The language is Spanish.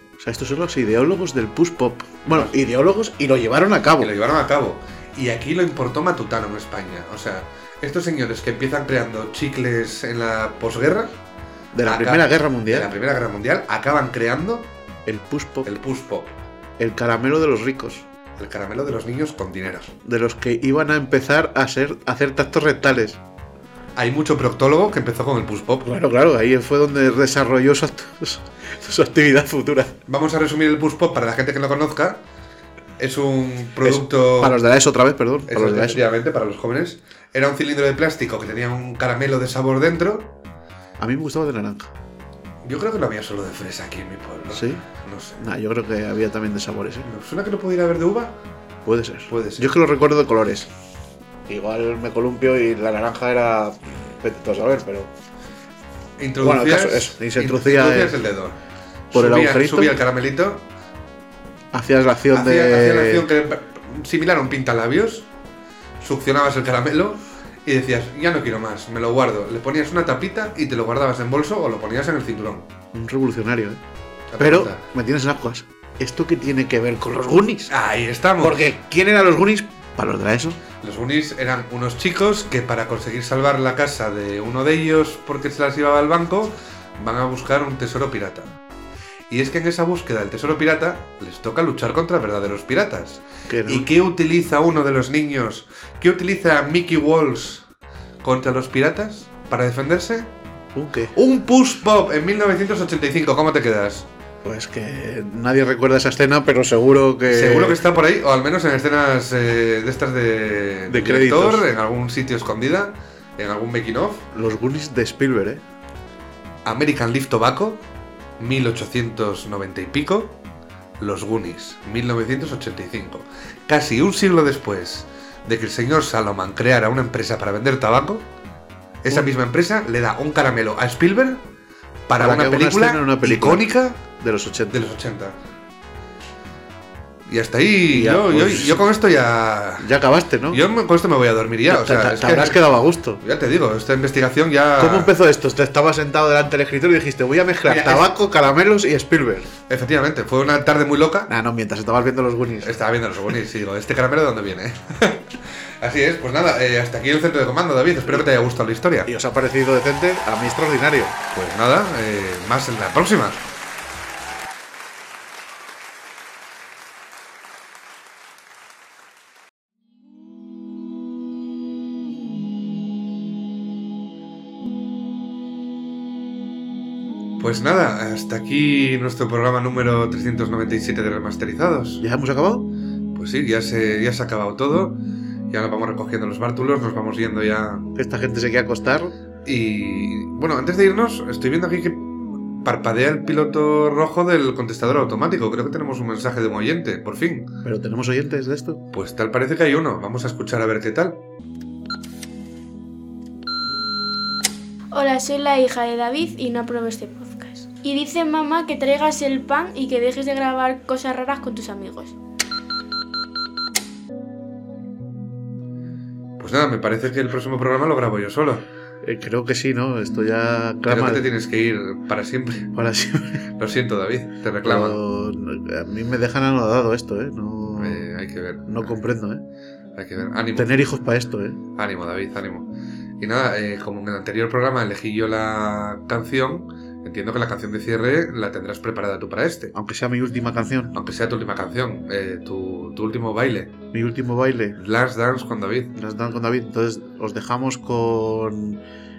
O sea, estos son los ideólogos del push pop. Bueno, ideólogos y lo llevaron a cabo. y lo llevaron a cabo. Y aquí lo importó Matutano en España. O sea, estos señores que empiezan creando chicles en la posguerra, De la Acá- Primera Guerra en la Mundial, Primera Guerra Mundial, acaban creando el push pop, el el, push pop, caramelo de los ricos, el caramelo de los niños con dinero. de los que iban a empezar a, hacer- a hacer tactos rectales. Hay mucho proctólogo que empezó con el push pop. Claro, claro, ahí fue donde desarrolló su, act- su actividad futura. Vamos a resumir el push pop para la gente que no conozca. Es un producto... Para los de la ESO otra vez, perdón. Para Oh. Eso, los de E la ESO. efectivamente, para los jóvenes. Era un cilindro de plástico que tenía un caramelo de sabor dentro. A mí me gustaba de naranja. Yo creo que no había solo de fresa aquí en mi pueblo. ¿Sí? No sé. Nah, yo creo que había también de sabores, ¿eh? ¿Me suena que no pudiera haber de uva? Puede ser. Puede ser. Yo es que lo recuerdo de colores. Igual me columpio y la naranja era. Vete a saber, pero. Introducías, Bueno, el caso es, y se introducía introducías el- el dedo. por el subía, agujerito. subía el caramelito. Hacías la acción Hacía, de. hacía la acción que- similar a un pintalabios. Succionabas el caramelo y decías, ya no quiero más, me lo guardo. Le ponías una tapita y te lo guardabas en bolso o lo ponías en el cinturón. Un revolucionario, ¿eh? La Pero tapita. me tienes en ascuas. ¿Esto qué tiene que ver con los Goonies? Ahí estamos. Porque ¿quién eran los Goonies? Para los de la E ESO. Los Goonies eran unos chicos que para conseguir salvar la casa de uno de ellos porque se las llevaba al banco, van a buscar un tesoro pirata. Y es que en esa búsqueda del tesoro pirata les toca luchar contra verdaderos piratas. Que eran- ¿Y qué utiliza uno de los niños? ¿Qué utiliza Mickey Walls contra los piratas para defenderse? ¿Un Uh, qué? Un push pop en 1985, ¿cómo te quedas? Pues que nadie recuerda esa escena, pero seguro que. Seguro que está por ahí, o al menos en escenas eh, de estas de, De director, créditos. en algún sitio escondida, en algún making of. Los Goonies de Spielberg, ¿eh? American Leaf Tobacco, 1890 y pico. Los Goonies, 1985. Casi un siglo después de que el señor Salomon creara una empresa para vender tabaco, esa Un- misma empresa le da un caramelo a Spielberg para, Para que una, haga una película escena en una película. icónica De los 80. de los 80. Y hasta ahí, Ya, yo, yo- pues- yo con esto ya... Ya acabaste, ¿no? Yo me- con esto me voy a dormir ya. o te, sea, te- es te que- habrás quedado a gusto. ya te digo, esta investigación ya... ¿Cómo empezó esto? Te estabas sentado delante del escritorio y dijiste, voy a mezclar Ah. Mira, es- tabaco, caramelos y Spielberg. Efectivamente, fue una tarde muy loca. Ah, no, mientras estabas viendo los Goonies. Estaba viendo los Goonies y digo, ¿este caramelo de dónde viene? Así es, pues nada, eh, hasta aquí el centro de comando, David. Espero que te haya gustado la historia. ¿Y os ha parecido decente? A mí extraordinario. Pues nada, eh, más en la próxima. Pues nada, hasta aquí nuestro programa número 397 de remasterizados. ¿Ya hemos acabado? Pues sí, ya se, ya se ha acabado todo. Ya nos vamos recogiendo los bártulos, nos vamos yendo ya. Esta gente se quiere acostar. Y bueno, antes de irnos, estoy viendo aquí que parpadea el piloto rojo del contestador automático. Creo que tenemos un mensaje de un oyente, por fin. Pero tenemos oyentes de esto. Pues tal parece que hay uno. Vamos a escuchar a ver qué tal. Hola, soy la hija de David y no apruebo este podcast. Y dice mamá que traigas el pan y que dejes de grabar cosas raras con tus amigos. Pues nada, me parece que el próximo programa lo grabo yo solo. Eh, creo que sí, ¿no? Esto ya Creo clama que te tienes que ir para siempre. para siempre. Lo siento, David, te reclaman. Pero no, a mí me dejan anodado esto, ¿eh? No, Eh, hay que ver. no comprendo, ¿eh? Hay que ver. Ánimo. Tener hijos para esto, ¿eh? Ánimo, David, ánimo. Y nada, eh, como en el anterior programa elegí yo la canción, entiendo que la canción de cierre la tendrás preparada tú para este. Aunque sea mi última canción, Aunque sea tu última canción, eh, tu, tu último baile. mi último baile, Last Dance con David. las dan con David. Entonces os dejamos con